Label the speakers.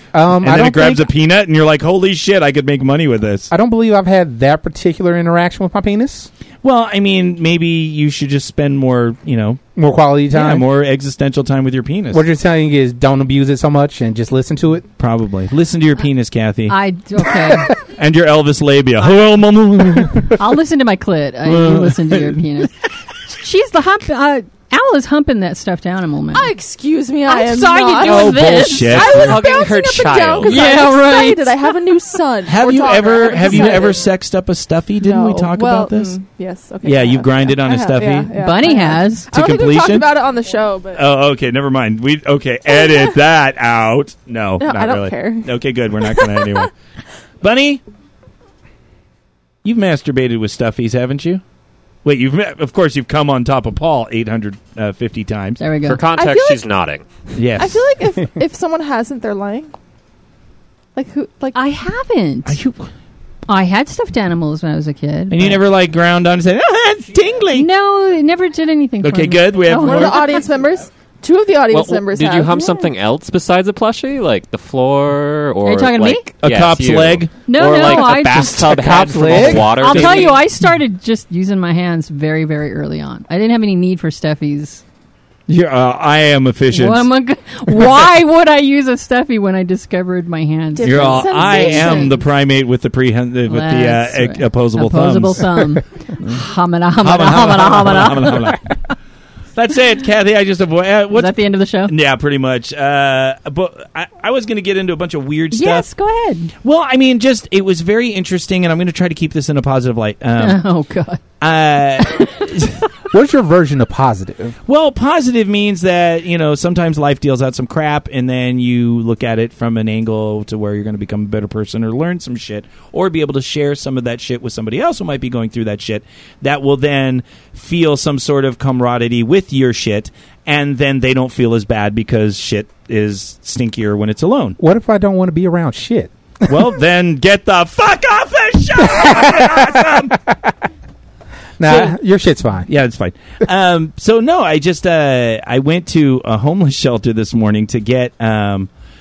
Speaker 1: Um,
Speaker 2: and
Speaker 1: I
Speaker 2: then
Speaker 1: don't
Speaker 2: it grabs
Speaker 1: think-
Speaker 2: a peanut, and you're like, "Holy shit! I could make money with this."
Speaker 1: I don't believe I've had that particular interaction with my penis.
Speaker 2: well, I mean, maybe you should just spend more, you know,
Speaker 1: More quality
Speaker 2: yeah,
Speaker 1: time.
Speaker 2: more existential time with your penis.
Speaker 1: What you're saying is don't abuse it so much and just listen to it.
Speaker 2: Probably listen to your penis, Kathy,
Speaker 3: I okay.
Speaker 2: and your Elvis labia. Hello, mama.
Speaker 3: I'll listen to my clit. I you listen to your penis. She's the hump. Uh, Al is humping that stuffed animal, man.
Speaker 4: Ah, excuse me, I
Speaker 3: I'm
Speaker 4: am
Speaker 3: sorry
Speaker 4: not.
Speaker 3: you're doing Oh, this. bullshit.
Speaker 4: I was
Speaker 5: Hugging
Speaker 4: bouncing
Speaker 5: her
Speaker 4: up
Speaker 5: child.
Speaker 4: and down because
Speaker 3: Yeah,
Speaker 4: I was
Speaker 3: right.
Speaker 4: excited. I have a new son.
Speaker 2: have
Speaker 4: or
Speaker 2: you
Speaker 4: daughter. I
Speaker 2: ever
Speaker 4: haven't
Speaker 2: have you
Speaker 4: decided.
Speaker 2: ever sexed up a stuffy? Didn't we
Speaker 4: No.
Speaker 2: talk
Speaker 4: Well,
Speaker 2: about this?
Speaker 4: mm, yes. Okay.
Speaker 2: yeah,
Speaker 4: I
Speaker 2: you
Speaker 4: have.
Speaker 2: grinded on
Speaker 4: I
Speaker 2: a
Speaker 4: have,
Speaker 2: stuffy.
Speaker 4: yeah, yeah,
Speaker 3: Bunny
Speaker 4: I have.
Speaker 3: has.
Speaker 4: I don't think we talked
Speaker 2: completion?
Speaker 4: about it on the show, but
Speaker 2: Oh, okay. Never mind. We okay. Edit that out. No,
Speaker 4: Oh, No,
Speaker 2: not
Speaker 4: I don't
Speaker 2: really.
Speaker 4: care.
Speaker 2: Okay, good. We're not going to anyway. Bunny, you've masturbated with stuffies, haven't you? Wait, you've ma- of course you've come on top of Paul eight hundred uh, fifty times.
Speaker 3: There we go.
Speaker 5: For context,
Speaker 4: I feel like-
Speaker 5: she's nodding.
Speaker 2: Yes.
Speaker 4: I feel like if if someone hasn't, they're lying. Like who? Like
Speaker 3: I haven't.
Speaker 2: Are you,
Speaker 3: I had stuffed animals when I was a kid.
Speaker 2: and you
Speaker 3: but-
Speaker 2: never like ground on and said, "Oh, that's tingly."
Speaker 3: No, it never did anything. for
Speaker 2: Okay,
Speaker 3: me.
Speaker 2: good. We have
Speaker 3: Oh,
Speaker 4: one of the
Speaker 2: more.
Speaker 4: audience members. Two of the
Speaker 5: Well,
Speaker 4: audience
Speaker 5: well,
Speaker 4: members.
Speaker 5: did
Speaker 4: have.
Speaker 5: you hump something else besides a plushie, like the floor or
Speaker 3: you talking to me?
Speaker 5: like-
Speaker 2: A
Speaker 5: Yes,
Speaker 2: cop's
Speaker 5: you.
Speaker 2: leg?
Speaker 3: No,
Speaker 5: or
Speaker 3: no,
Speaker 5: like the
Speaker 3: I just-
Speaker 5: bathtub
Speaker 1: A
Speaker 5: head
Speaker 1: cop's
Speaker 5: from a
Speaker 1: leg?
Speaker 5: water.
Speaker 3: I'll tell
Speaker 5: thing?
Speaker 3: you, I started just using my hands very, very early on. I didn't have any need for stuffies.
Speaker 2: Yeah, uh, I am efficient.
Speaker 3: Why, am I go- why would I use a stuffy when I discovered my hands?
Speaker 4: Did-
Speaker 2: You're all. I am
Speaker 4: Sensations.
Speaker 2: the primate with the prehen- with
Speaker 3: That's
Speaker 2: the uh,
Speaker 3: right.
Speaker 2: opposable,
Speaker 3: opposable
Speaker 2: thumbs.
Speaker 3: thumb. Hamada, hamada,
Speaker 2: Hamada,
Speaker 3: hamada,
Speaker 2: hamada,
Speaker 3: hamada.
Speaker 2: hamada, hamada. That's it, Kathy. I just avoid. Uh,
Speaker 3: Is
Speaker 2: what's
Speaker 3: that the end of the show?
Speaker 2: yeah, pretty much. Uh, but I, I was going to get into a bunch of weird
Speaker 3: Yes,
Speaker 2: stuff.
Speaker 3: go ahead.
Speaker 2: Well, I mean, just it was Oh,
Speaker 3: Uh.
Speaker 2: very interesting, and I'm going to try to keep this in a positive light. Um,
Speaker 3: Oh God,
Speaker 2: uh,
Speaker 1: What's your version of positive?
Speaker 2: Well, positive means that you know sometimes life deals out some crap, and then you look at it from an angle to where you're going to become a better person or learn some shit, or be able to share some of that shit with somebody else who might be going through that shit. That will then feel some sort of camaraderie with your shit, and then they don't feel as bad because shit is stinkier when it's alone.
Speaker 1: What if I don't want to be around shit?
Speaker 2: well, then get the fuck off the show.
Speaker 1: Nah,
Speaker 2: So-
Speaker 1: your shit's fine.
Speaker 2: Yeah, it's fine. Um, so no, I just uh, I went to a homeless shelter this morning to get. Um,